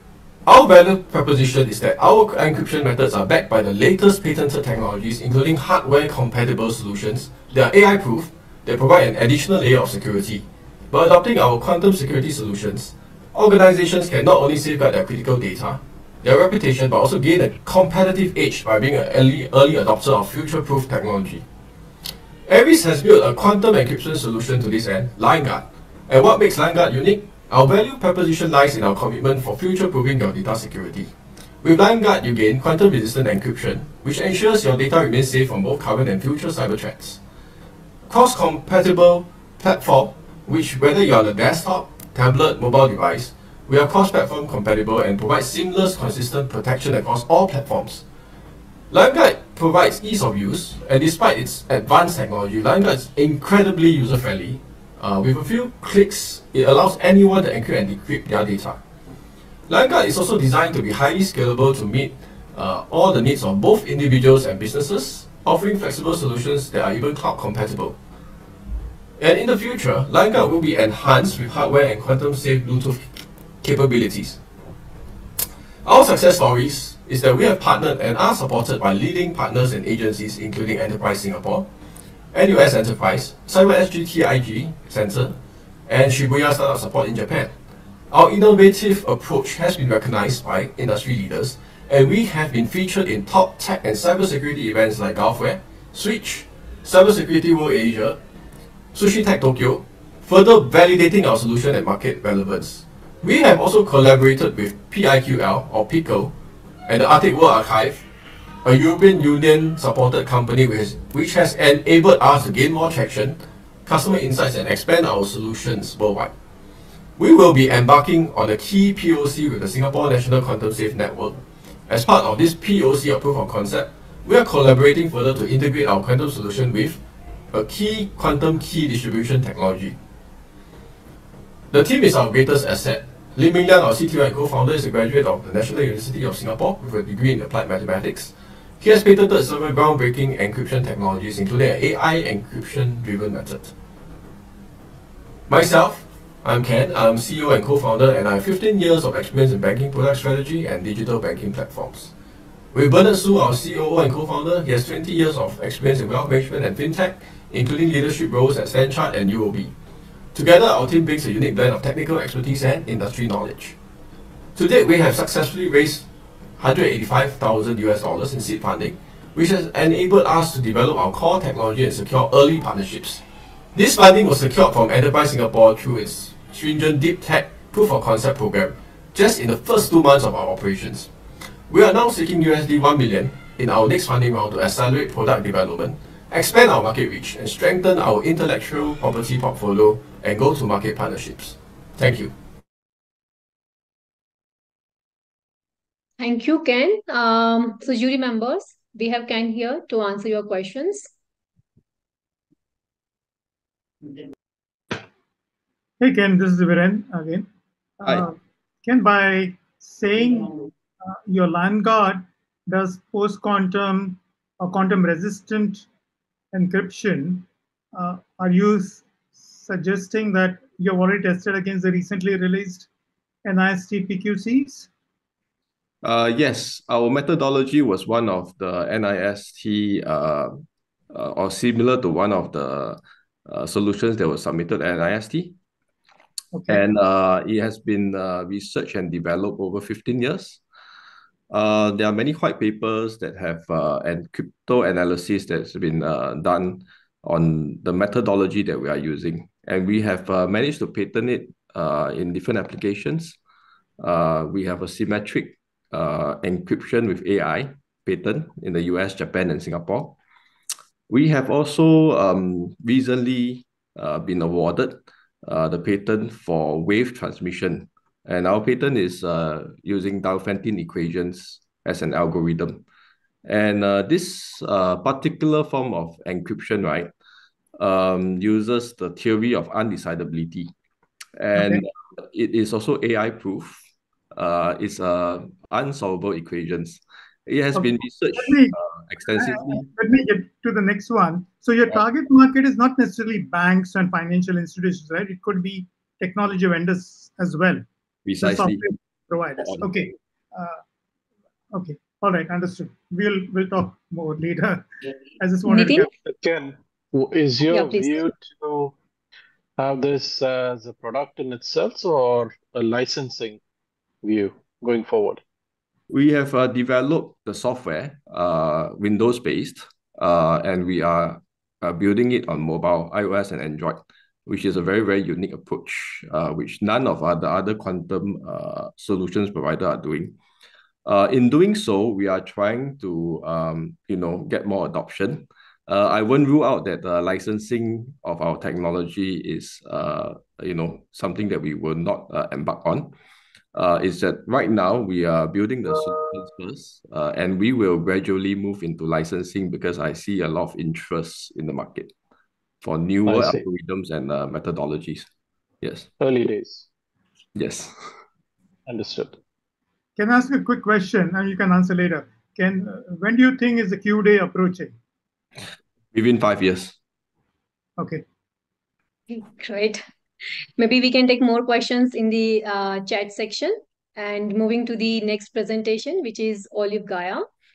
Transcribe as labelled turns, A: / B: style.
A: Our value proposition is that our encryption methods are backed by the latest patented technologies, including hardware-compatible solutions that are AI-proof, that provide an additional layer of security. By adopting our quantum security solutions, organizations can not only safeguard their critical data, their reputation, but also gain a competitive edge by being an early, early adopter of future-proof technology. Aries has built a quantum encryption solution to this end, LineGuard. And what makes LineGuard unique? Our value proposition lies in our commitment for future-proofing your data security. With LineGuard, you gain quantum-resistant encryption, which ensures your data remains safe from both current and future cyber threats. Cross-compatible platform, which whether you're on a desktop, tablet, mobile device, we are cross-platform compatible and provide seamless, consistent protection across all platforms. LineGuard provides ease of use, and despite its advanced technology, LineGuard is incredibly user-friendly uh, with a few clicks, it allows anyone to encrypt and decrypt their data. LineGuard is also designed to be highly scalable to meet uh, all the needs of both individuals and businesses, offering flexible solutions that are even cloud compatible. And in the future, LineGuard will be enhanced with hardware and quantum-safe Bluetooth capabilities. Our success stories is that we have partnered and are supported by leading partners and agencies including Enterprise Singapore, NUS Enterprise, Cyber SG Center, and Shibuya Startup Support in Japan. Our innovative approach has been recognized by industry leaders, and we have been featured in top tech and cybersecurity events like Gulfware, Switch, Cybersecurity World Asia, Sushi Tech Tokyo, further validating our solution and market relevance. We have also collaborated with PIQL or PICO and the Arctic World Archive a European Union supported company which, which has enabled us to gain more traction, customer insights, and expand our solutions worldwide. We will be embarking on a key POC with the Singapore National Quantum Safe Network. As part of this POC of concept, we are collaborating further to integrate our quantum solution with a key quantum key distribution technology. The team is our greatest asset. Lim Ming Liang, our CTO and co-founder, is a graduate of the National University of Singapore with a degree in applied mathematics he has patented several groundbreaking encryption technologies, including an AI encryption-driven method. Myself, I'm Ken. I'm CEO and co-founder, and I have 15 years of experience in banking product strategy and digital banking platforms. With Bernard Su, our COO and co-founder, he has 20 years of experience in wealth management and fintech, including leadership roles at Stanchart and UOB. Together, our team brings a unique blend of technical expertise and industry knowledge. To date, we have successfully raised 185,000 US dollars in seed funding, which has enabled us to develop our core technology and secure early partnerships. This funding was secured from Enterprise Singapore through its stringent deep tech proof of concept program just in the first two months of our operations. We are now seeking USD 1 million in our next funding round to accelerate product development, expand our market reach, and strengthen our intellectual property portfolio and go-to-market partnerships. Thank you.
B: Thank you, Ken. Um, so jury members, we have Ken here to answer your questions.
C: Hey, Ken, this is Viren again. Hi. Uh, Ken, by saying uh, your LineGuard does post-quantum or quantum-resistant encryption, uh, are you suggesting that you've already tested against the recently released NIST PQCs?
D: Uh, yes, our methodology was one of the NIST uh, uh, or similar to one of the uh, solutions that was submitted at NIST. Okay. And uh, it has been uh, researched and developed over 15 years. Uh, there are many white papers that have uh, and crypto analysis that's been uh, done on the methodology that we are using. And we have uh, managed to patent it uh, in different applications. Uh, we have a symmetric uh, encryption with AI patent in the US, Japan, and Singapore. We have also um, recently uh, been awarded uh, the patent for wave transmission. And our patent is uh, using Diophantine equations as an algorithm. And uh, this uh, particular form of encryption, right, um, uses the theory of undecidability. And okay. it is also AI proof. Uh, it's uh, unsolvable equations. It has okay. been researched me, uh, extensively.
C: let me get to the next one. So your target market is not necessarily banks and financial institutions, right? It could be technology vendors as well.
D: Precisely.
C: Providers. Okay. Uh, okay. All right. Understood. We'll we'll talk more later. I just wanted
E: Nitin? to Ken, is your yeah, view to have this as a product in itself or a licensing view going forward?
D: We have uh, developed the software, uh, Windows based, uh, and we are uh, building it on mobile, iOS, and Android, which is a very, very unique approach, uh, which none of the other quantum uh, solutions provider are doing. In doing so, we are trying to, um, you know, get more adoption. I won't rule out that the licensing of our technology is, you know, something that we will not embark on uh, is that right now we are building the solutions first, uh, and we will gradually move into licensing because I see a lot of interest in the market for newer algorithms and uh, methodologies. Yes.
E: Early days.
D: Yes.
E: Understood.
C: Can I ask a quick question, and you can answer later? Can uh, when do you think is the Q day approaching?
D: Within five years.
C: Okay.
B: Great. Maybe we can take more questions in the uh, chat section. And moving to the next presentation, which is Olive Gaia.